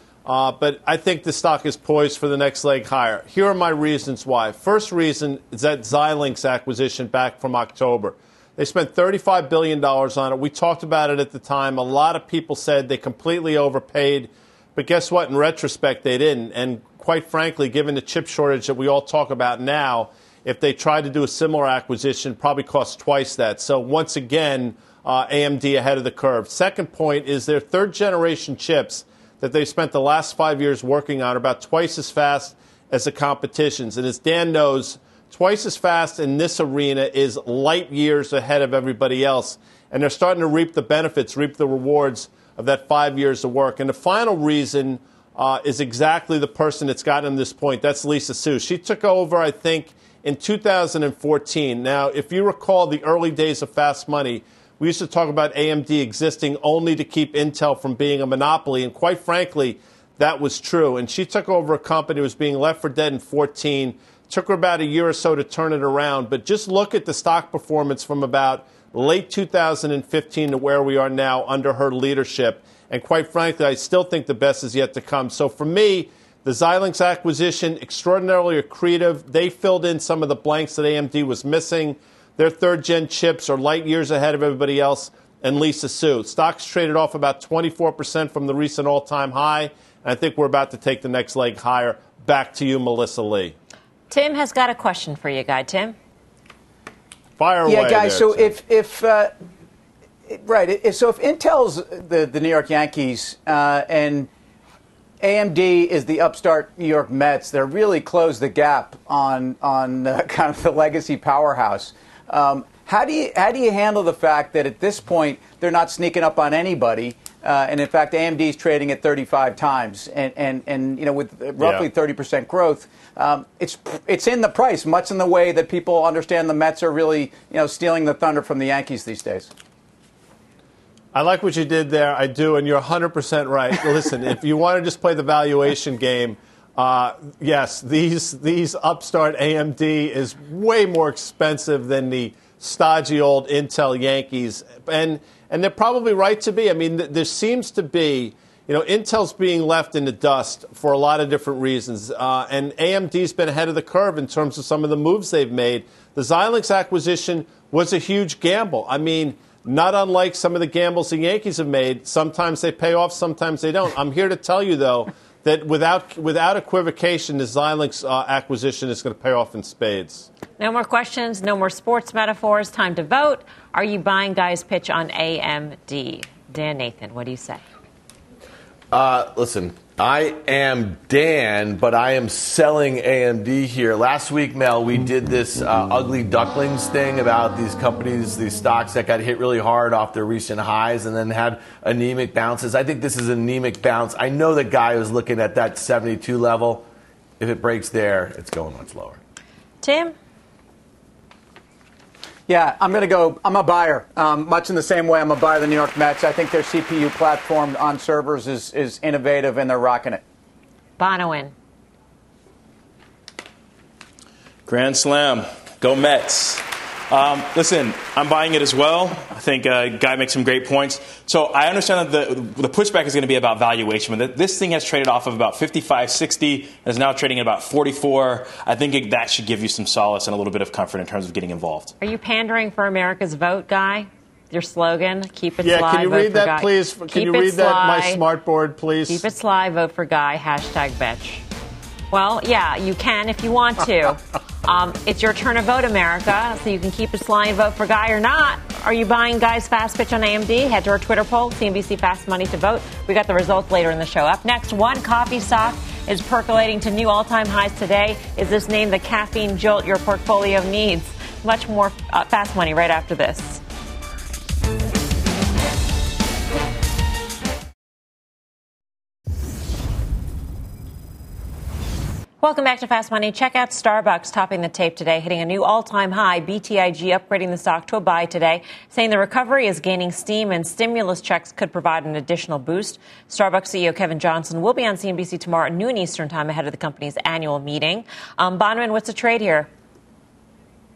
uh, but I think the stock is poised for the next leg higher. Here are my reasons why. First reason is that Xilinx acquisition back from October. They spent $35 billion on it. We talked about it at the time. A lot of people said they completely overpaid. But guess what? In retrospect, they didn't. And quite frankly, given the chip shortage that we all talk about now, if they tried to do a similar acquisition, probably cost twice that. So once again, uh, AMD ahead of the curve. Second point is their third generation chips that they spent the last five years working on are about twice as fast as the competition's. And as Dan knows, twice as fast in this arena is light years ahead of everybody else. And they're starting to reap the benefits, reap the rewards of that five years of work. And the final reason uh, is exactly the person that's gotten them this point. That's Lisa Su. She took over, I think, in 2014. Now, if you recall the early days of Fast Money, we used to talk about AMD existing only to keep Intel from being a monopoly. And quite frankly, that was true. And she took over a company that was being left for dead in 14 Took her about a year or so to turn it around, but just look at the stock performance from about late 2015 to where we are now under her leadership. And quite frankly, I still think the best is yet to come. So for me, the Xilinx acquisition, extraordinarily accretive. They filled in some of the blanks that AMD was missing. Their third gen chips are light years ahead of everybody else. And Lisa Su. Stocks traded off about 24% from the recent all time high. And I think we're about to take the next leg higher. Back to you, Melissa Lee. Tim has got a question for you, Guy. Tim? Fire away. Yeah, guys, so if, if uh, right, so if Intel's the, the New York Yankees uh, and AMD is the upstart New York Mets, they're really closed the gap on, on uh, kind of the legacy powerhouse. Um, how do you how do you handle the fact that at this point they're not sneaking up on anybody, uh, and in fact AMD is trading at 35 times, and and, and you know with roughly yeah. 30 percent growth, um, it's it's in the price, much in the way that people understand the Mets are really you know stealing the thunder from the Yankees these days. I like what you did there. I do, and you're 100% right. Listen, if you want to just play the valuation game, uh, yes, these these upstart AMD is way more expensive than the stodgy old Intel Yankees, and and they're probably right to be. I mean, th- there seems to be, you know, Intel's being left in the dust for a lot of different reasons, uh, and AMD's been ahead of the curve in terms of some of the moves they've made. The Xilinx acquisition was a huge gamble. I mean. Not unlike some of the gambles the Yankees have made. Sometimes they pay off, sometimes they don't. I'm here to tell you, though, that without, without equivocation, the Xilinx uh, acquisition is going to pay off in spades. No more questions, no more sports metaphors. Time to vote. Are you buying Guy's pitch on AMD? Dan Nathan, what do you say? Uh, listen, I am Dan, but I am selling AMD here. Last week, Mel, we did this uh, ugly ducklings thing about these companies, these stocks that got hit really hard off their recent highs and then had anemic bounces. I think this is an anemic bounce. I know the guy was looking at that 72 level. If it breaks there, it's going much lower. Tim? Yeah, I'm going to go. I'm a buyer. Um, much in the same way I'm a buyer of the New York Mets. I think their CPU platform on servers is, is innovative and they're rocking it. Bonawyn. Grand Slam. Go Mets. Um, listen, I'm buying it as well. I think uh, Guy makes some great points. So I understand that the, the pushback is going to be about valuation, but this thing has traded off of about 55, 60, and is now trading at about 44. I think it, that should give you some solace and a little bit of comfort in terms of getting involved. Are you pandering for America's vote, Guy? Your slogan, keep it yeah, sly. can you vote read for that, Guy. please? Can Keep you it read that, my sly. smart board, please? Keep it sly, vote for Guy, hashtag bitch. Well, yeah, you can if you want to. um, it's your turn to vote, America, so you can keep it sly and vote for Guy or not. Are you buying Guy's fast pitch on AMD? Head to our Twitter poll, CNBC Fast Money to vote. We got the results later in the show. Up next, one coffee stock is percolating to new all-time highs today. Is this name the caffeine jolt your portfolio needs? Much more uh, Fast Money right after this. Welcome back to Fast Money. Check out Starbucks topping the tape today, hitting a new all-time high. BTIG upgrading the stock to a buy today, saying the recovery is gaining steam and stimulus checks could provide an additional boost. Starbucks CEO Kevin Johnson will be on CNBC tomorrow at noon Eastern time ahead of the company's annual meeting. Um, what's the trade here?